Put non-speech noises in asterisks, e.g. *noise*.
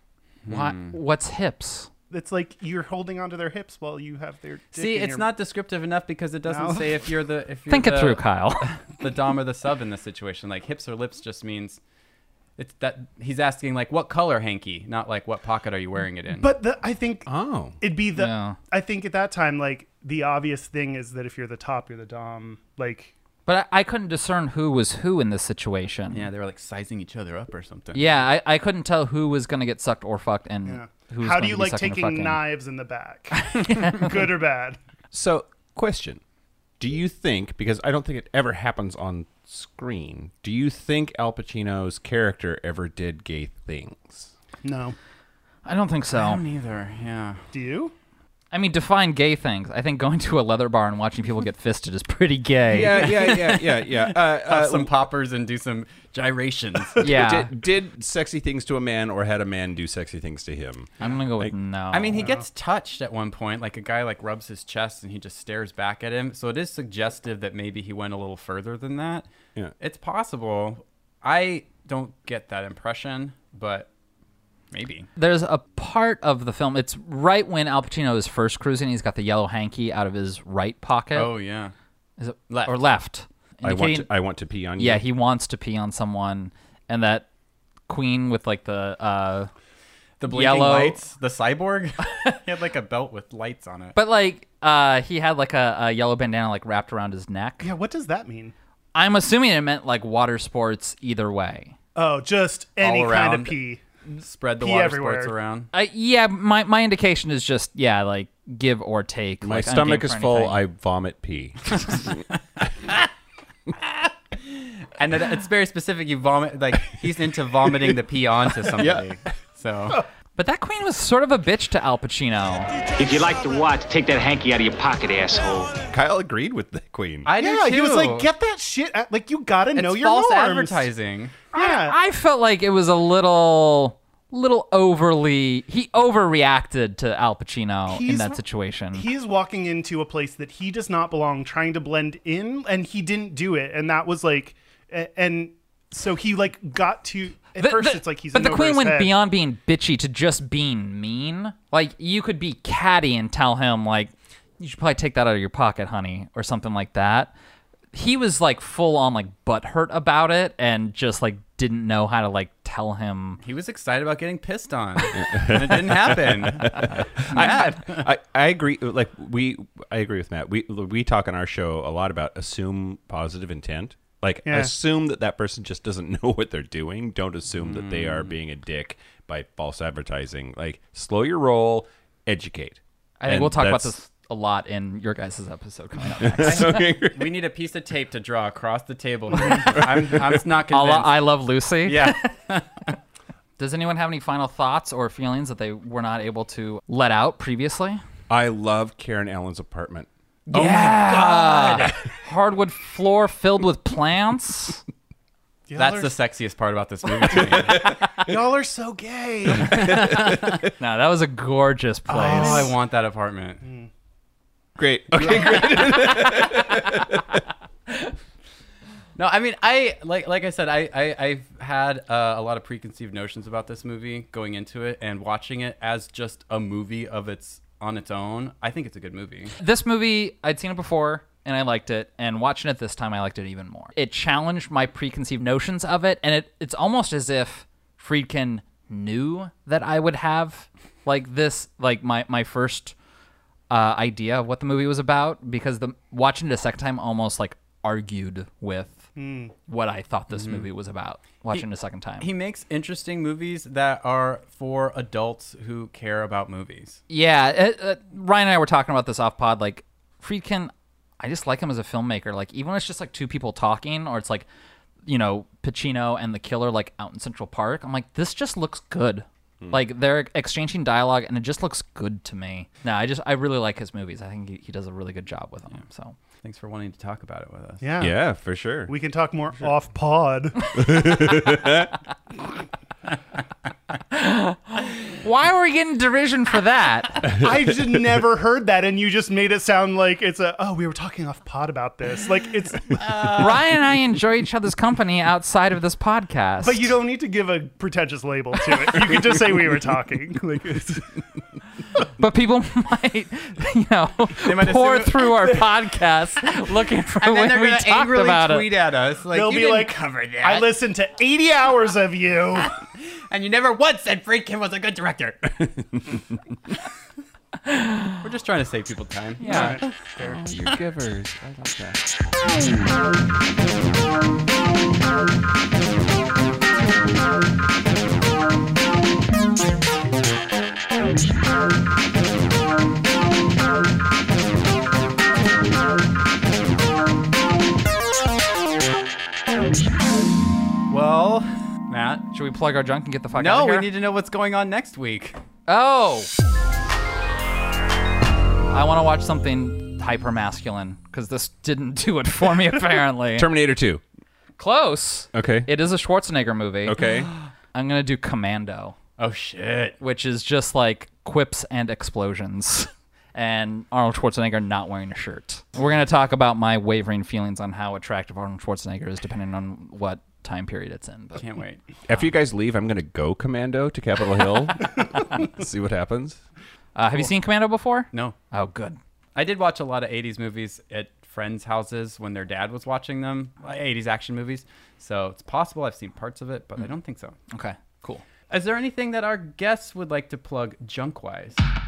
Why, what's hips? It's like you're holding onto their hips while you have their. dick See, in it's your- not descriptive enough because it doesn't No. say if you're the if you're Think the- it through, *laughs* Kyle. *laughs* the dom or the sub in this situation. Like hips or lips just means it's that he's asking like what color hanky, not like what pocket are you wearing it in. But the, I think Oh. it'd be the. Yeah. I think at that time, like the obvious thing is that if you're the top, you're the dom. Like but I, I couldn't discern who was who in this situation. yeah, they were like sizing each other up or something. Yeah, I, I couldn't tell who was going to get sucked or fucked and Yeah. who was How going do you to be like sucking or taking fucking. knives in *laughs* the back? Good or bad? So, question. Do you think, because I don't think it ever happens on screen, do you think Al Pacino's character ever did gay things? No. I don't think so. I I, don't e- either. Yeah. Do you? mean, define gay things. I think going *laughs* to a leather bar and watching people get fisted is pretty gay. Yeah, yeah, yeah, yeah, yeah. *laughs* Uh, Have some poppers and do some *laughs* gyrations. *laughs* Yeah. did, did sexy things to a man or had a man do sexy things to him? I'm going to go with no. I mean, he gets touched at one point. Like a guy like rubs his chest and he just stares back at him. So it is suggestive that maybe he went a little further than that. Yeah. It's possible. I don't get that impression, but maybe. There's a part of the film. It's right when Al Pacino is first cruising. He's got the yellow hanky out of his right pocket. Oh yeah. is it left. or left? I want, to, Indicating- I want to pee on you. yeah, he wants to pee on someone, and that queen with like the. uh The blinking Yellow. lights, the cyborg. *laughs* he had like a belt with lights on it. But like, uh he had like a, a yellow bandana like wrapped around his neck. Yeah. What does that mean? I'm assuming it meant like water sports either way. Oh, just any kind around. of pee. Spread the Pee water everywhere. sports around. I yeah, my my indication is just yeah, like give or take. My like, I'm stomach game is for full. anything. I vomit *laughs* pee. And it, it's very specific. You vomit like he's into vomiting the pee *laughs* onto somebody. So But that queen was sort of a bitch to Al Pacino. If you like to watch, take that hanky out of your pocket, asshole. Kyle agreed with the queen. I do Yeah, he was like, too. get that shit. Out. Like you gotta it's know your false norms. advertising. Yeah. I felt like it was a little little overly he overreacted to Al Pacino in He's- that situation. he is walking into a place that he does not belong trying to blend in and he didn't do it and that was like a- and so he like got to at The- first the- it's like he's but in the over queen his went head. beyond being bitchy to just being mean. Like you could be catty and tell him like you should probably take that out of your pocket, honey, or something like that. He was like full on like butthurt about it and just like didn't know how to like tell him. He was excited about getting pissed on, and it didn't happen. Mad. I, I agree. Like we, I agree with Matt. We we talk on our show a lot about assume positive intent. Like Yeah. assume that that person just doesn't *laughs* know what they're doing. Don't assume that they Mm. are being a dick by false advertising. Like slow your roll, educate. I think And we'll talk about that's- this a lot in your guys' episode coming *laughs* up. Next. *laughs* *laughs* we need a piece of tape to draw across the table. Here. *laughs* I'm, I'm not A la convinced. I love *laughs* Lucy. yeah. *laughs* Does anyone have any final thoughts or feelings that they were not able to let out previously? I love Karen Allen's apartment. Hardwood floor filled with plants. Y'all That's are- the sexiest part about this movie. *laughs* To me. y'all are *laughs* so gay No, that was a gorgeous place. Oh, I want that apartment. Great. Okay. *laughs* No, I mean, I like like I said, I, I I've had uh, a lot of preconceived notions about this movie going into it, and watching it as just a movie of its on its own. I think it's a good movie. This movie, I'd seen it before and I liked it, and watching it this time, I liked it even more. It challenged my preconceived notions of it, and it it's almost as if Friedkin knew that I would have like this, like my my first uh, idea of what the movie was about, because the watching it a second time almost like argued with. What I thought this movie was about, watching it a second time. Hmm. Mm-hmm. He makes interesting movies that are for adults who care about movies. Yeah, it, uh, Ryan and I were talking about this off pod. Like Friedkin, I just like him as a filmmaker. Like even when it's just like two people talking, or it's like, you know, Pacino and the killer like out in Central Park. I'm like, this just looks good. Like they're exchanging dialogue, and it just looks good to me. No, I just I really like his movies. I think he, he does a really good job with them. So Thanks for wanting to talk about it with us. *laughs* yeah yeah, for sure. we can talk more *laughs* off pod why are we getting derision for *laughs* that? i just never heard that and you just made it sound like it's a oh we were talking off pod about this like *laughs* it's Ryan and I enjoy each other's company outside of this podcast. *laughs* but you don't need to give a pretentious label to it you could just say we were talking like it's but people *laughs* might, you know, might pour assume- through our podcast looking for And then when they're we going talked to angrily about it. tweet at us. Like, They'll you be didn't like, cover that. I listened to 80 hours of you. and you never once said Friedkin was a good director. *laughs* We're just trying to save people time. Yeah. Givers. I like that. Well, Matt. Should we plug our junk and get the fuck out No, of here? we need to know what's going on next week. Oh. I want to watch something hyper masculine because this didn't do it for me apparently. Terminator 2. Close. Okay. It is a Schwarzenegger movie. *gasps* okay. I'm gonna do Commando, Oh shit. which is just like quips and explosions, *laughs* and Arnold Schwarzenegger not wearing a shirt. We're gonna talk about my wavering feelings on how attractive Arnold Schwarzenegger is depending on what time period it's in. But Can't wait. After you guys leave, I'm going to go commando to *laughs* Capitol Hill. See what happens. uh, have you seen Commando before? No. Oh, good. I did watch a lot of 80s movies at friends' houses when their dad was watching them, like 80s action movies. So it's possible I've seen parts of it, but Hmm. I don't think so. Okay, cool. Is there anything that our guests would like to plug junk wise?